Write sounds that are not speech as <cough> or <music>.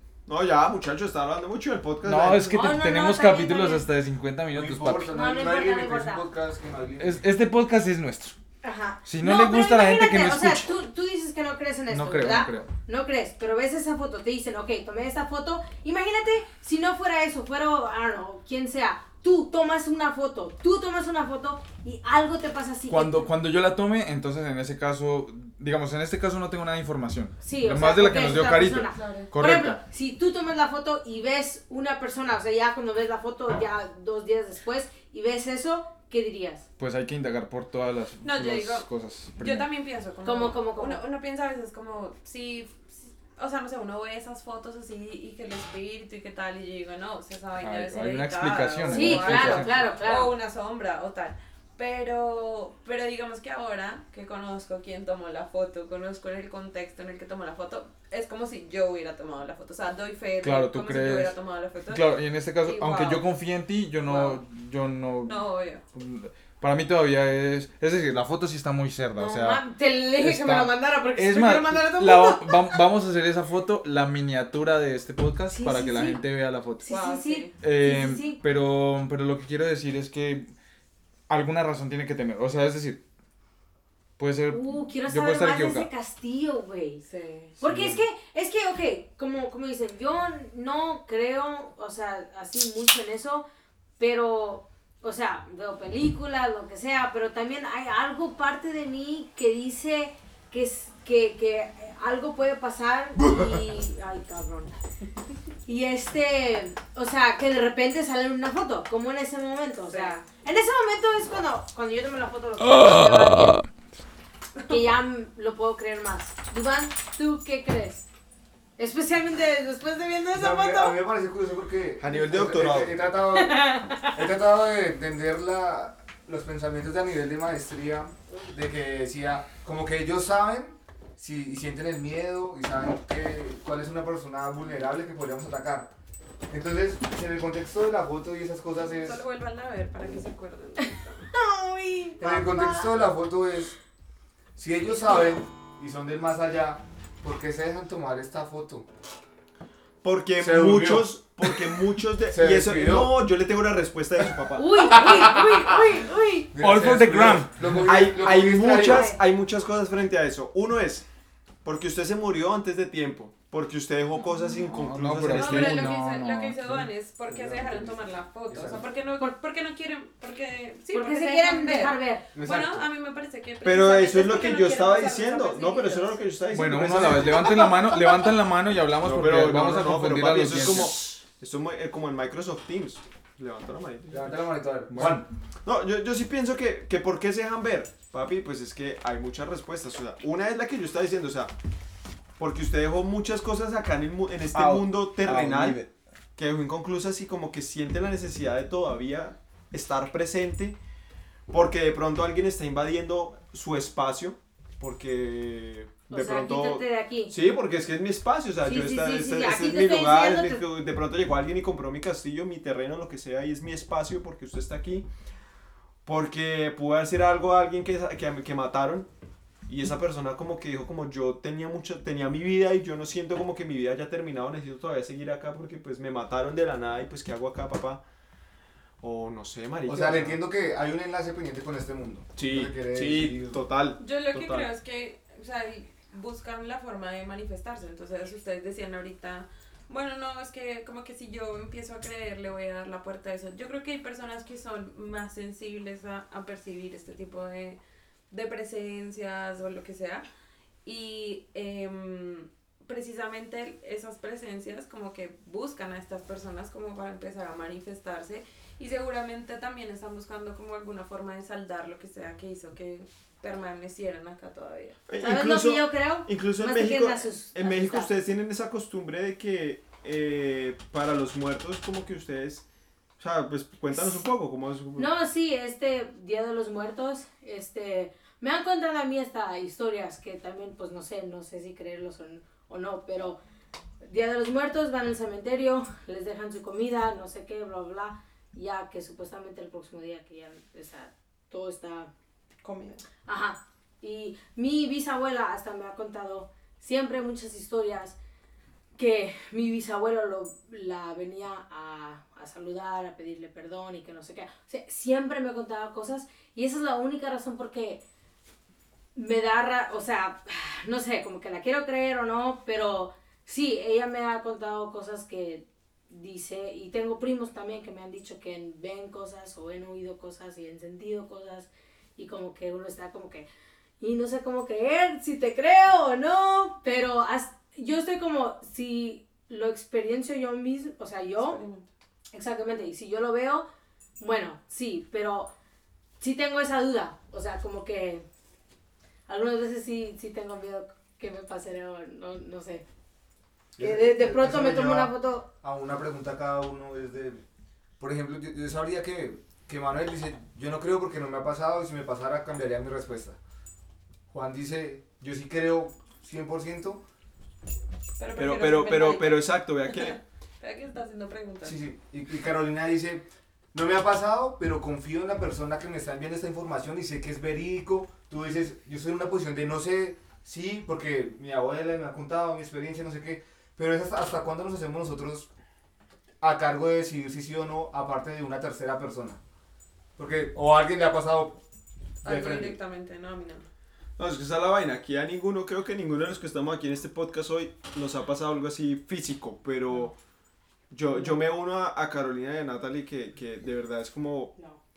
No, ya, muchachos, está hablando mucho del podcast. No, es que No, te- no, no, tenemos bien, capítulos bien. hasta de 50 No minutos, No, no no, no no este podcast es nuestro. Ajá. Si no le gusta a la gente que no escuche. O sea, tú, tú dices que no crees en esto, No creo, ¿verdad? no creo. No crees, pero ves esa foto, te dicen, ok, tomé esta foto. Imagínate si no fuera eso, fuera, I don't know, quien sea. Tú tomas una foto, tú tomas una foto y algo te pasa así. Cuando, cuando yo la tome, entonces en ese caso, digamos, en este caso no tengo nada de información. Sí, o Más sea, de la que nos dio Carito. persona. Claro. Por Correcto. ejemplo, si tú tomas la foto y ves una persona, o sea, ya cuando ves la foto, ya dos días después, y ves eso, ¿qué dirías? Pues hay que indagar por todas las, No, yo las digo, cosas. Yo primero. también pienso como... ¿Cómo, cómo, cómo? Uno, uno piensa a veces como, si, si- o sea, no sé, uno ve esas fotos así y que el espíritu y qué tal, y yo digo, no, o sea, esa vaina Hay- debe ser hay una explicación, Sí, claro, claro, claro. O una sombra o tal. Pero, pero digamos que ahora que conozco quién tomó la foto, conozco el contexto en el que tomó la foto, es como si yo hubiera tomado la foto. O sea, doy fe de Claro, tú como si crees- yo hubiera tomado la foto. Claro, y en este caso, Sí, aunque wow. yo confíe en ti, yo no, Wow. yo no, No, obvio. para mí todavía es, es decir, la foto sí está muy cerda, No, o sea, mam, te le dije que está- me lo mandara porque es se más, mandar a todo el la- va- vamos a hacer esa foto, la miniatura de este podcast, Sí, para sí, que la sí. gente vea la foto. Sí, Wow, sí, sí. Eh, sí, sí. Pero, pero lo que quiero decir es que alguna razón tiene que tener, o sea, es decir, puede ser, Uh, quiero yo puedo saber estar más de ese castillo, güey. Sí. Porque Sí. es que, es que, ok, como, como dicen, yo no creo, o sea, así mucho en eso, pero, o sea, veo películas, lo que sea, pero también hay algo parte de mí que dice que, es- que, que algo puede pasar y, ay, cabrón. <laughs> Y este, o sea, que de repente sale una foto, como en ese momento, o sea, en ese momento es cuando, cuando yo tomé la foto, lo que- que ya lo puedo creer más. Dubán, ¿tú qué crees? Especialmente después de viendo esa a, mí, a foto. mí me parece curioso porque A nivel de he- doctorado. He, he tratado, he tratado de entender la, los pensamientos de a nivel de maestría, de que decía, como que ellos saben si sienten el miedo y saben que, cuál es una persona vulnerable que podríamos atacar. Entonces, en el contexto de la foto y esas cosas es... Solo vuelvan a ver para que se acuerden. <laughs> Ay, En el contexto de la foto es, si ellos saben y son del más allá, ¿por qué se dejan tomar esta foto? Porque Se durmió. muchos, porque muchos de... <laughs> Se y eso, despidió. no, yo le tengo una respuesta de su papá. Uy, uy, uy, uy, uy. All for the gram. Hay, hay muchas, hay muchas cosas frente a eso. Uno es, porque usted se murió antes de tiempo, porque usted dejó cosas inconclusas no, pero en es este pero lo que no, hizo, no, lo que hizo. Duan es porque se dejaron tomar la foto. O sea, porque no, porque no quieren, porque sí, Porque se dejan quieren ver. dejar ver. Bueno, a mí me parece que. Pero eso es lo porque que no yo estaba diciendo. No, pero eso era lo que yo estaba diciendo. Bueno, uno a la vez. Levanten la mano, levanten la mano y hablamos No, porque pero vamos no, a no, pero confundir a los eso es como, eso es eh, como en Microsoft Teams. Levanta la manita. Levanta la manito a ver. Juan. No, yo, yo sí pienso que, que ¿por qué se dejan ver? Papi, pues es que hay muchas respuestas. O sea, una es la que yo estaba diciendo, o sea, porque usted dejó muchas cosas acá en, el mu- en este Out. mundo terrenal que dejó inconclusas y como que siente la necesidad de todavía estar presente porque de pronto alguien está invadiendo su espacio porque O de sea, pronto... quítate de aquí. Sí, porque es que es mi espacio, o sea, Sí, yo sí, esta- sí, esta- sí, este aquí es mi lugar, diciendo es mi- de pronto llegó alguien y compró mi castillo, mi terreno, lo que sea, y es mi espacio porque usted está aquí, porque pudo hacer algo a alguien que, que, que mataron, y esa persona como que dijo como yo tenía mucho, tenía mi vida y yo no siento como que mi vida haya terminado, necesito todavía seguir acá porque pues me mataron de la nada y pues ¿qué hago acá, papá? O no sé, marica. O sea, le entiendo que hay un enlace pendiente con este mundo. Sí, que sí, decir. total. Yo lo que Total. creo es que, o sea, y buscan la forma de manifestarse. Entonces, ustedes decían ahorita, bueno, no, es que como que si yo empiezo a creer, le voy a dar la puerta a eso. Yo creo que hay personas que son más sensibles a, a percibir este tipo de, de presencias o lo que sea. Y em, precisamente esas presencias como que buscan a estas personas como para empezar a manifestarse y seguramente también están buscando como alguna forma de saldar lo que sea que hizo que permanecieran acá todavía. Eh, ¿Sabes lo que yo creo? Incluso en México, asus- en México ustedes tienen esa costumbre de que eh, para los muertos como que ustedes, o sea, pues cuéntanos un poco cómo es. No, sí, este Día de los Muertos, este, me han contado a mí hasta historias que también, pues no sé, no sé si creerlos o, o no, pero Día de los Muertos van al cementerio, les dejan su comida, no sé qué, bla, bla, bla, ya que supuestamente el próximo día que ya está, todo está Comida. Ajá. Y mi bisabuela hasta me ha contado siempre muchas historias que mi bisabuelo lo, la venía a, a saludar, a pedirle perdón y que no sé qué. O sea, siempre me contaba cosas y esa es la única razón por qué me da, ra- o sea, no sé, como que la quiero creer o no, pero sí, ella me ha contado cosas que dice y tengo primos también que me han dicho que ven cosas o han oído cosas y han sentido cosas y como que uno está como que y no sé cómo creer si te creo o no pero as- yo estoy como si lo experiencio yo mismo o sea yo exactamente y si yo lo veo bueno sí pero sí tengo esa duda o sea como que algunas veces sí sí tengo miedo que me pase o no, no sé. Que de, de pronto me tomo lleva una foto. A una pregunta a cada uno desde... Por ejemplo, yo, yo sabría que, que Manuel dice, yo no creo porque no me ha pasado y si me pasara cambiaría mi respuesta. Juan dice, yo sí creo 100%. Pero, pero, pero, pero exacto, vea <laughs> que... Vea que está haciendo preguntas. Sí, sí. Y, y Carolina dice, no me ha pasado, pero confío en la persona que me está enviando esta información y sé que es verídico. Tú dices, yo estoy en una posición de no sé, sí, porque mi abuela me ha contado mi experiencia, no sé qué. Pero es hasta, hasta cuándo nos hacemos nosotros a cargo de decidir si sí o no, aparte de una tercera persona. Porque, o a alguien le ha pasado de frente. directamente, no, a mí no. No, es que esa es la vaina. Aquí a ninguno, creo que ninguno de los que estamos aquí en este podcast hoy nos ha pasado algo así físico, pero yo, yo me uno a, a Carolina y a Natalie que, que de verdad es como, no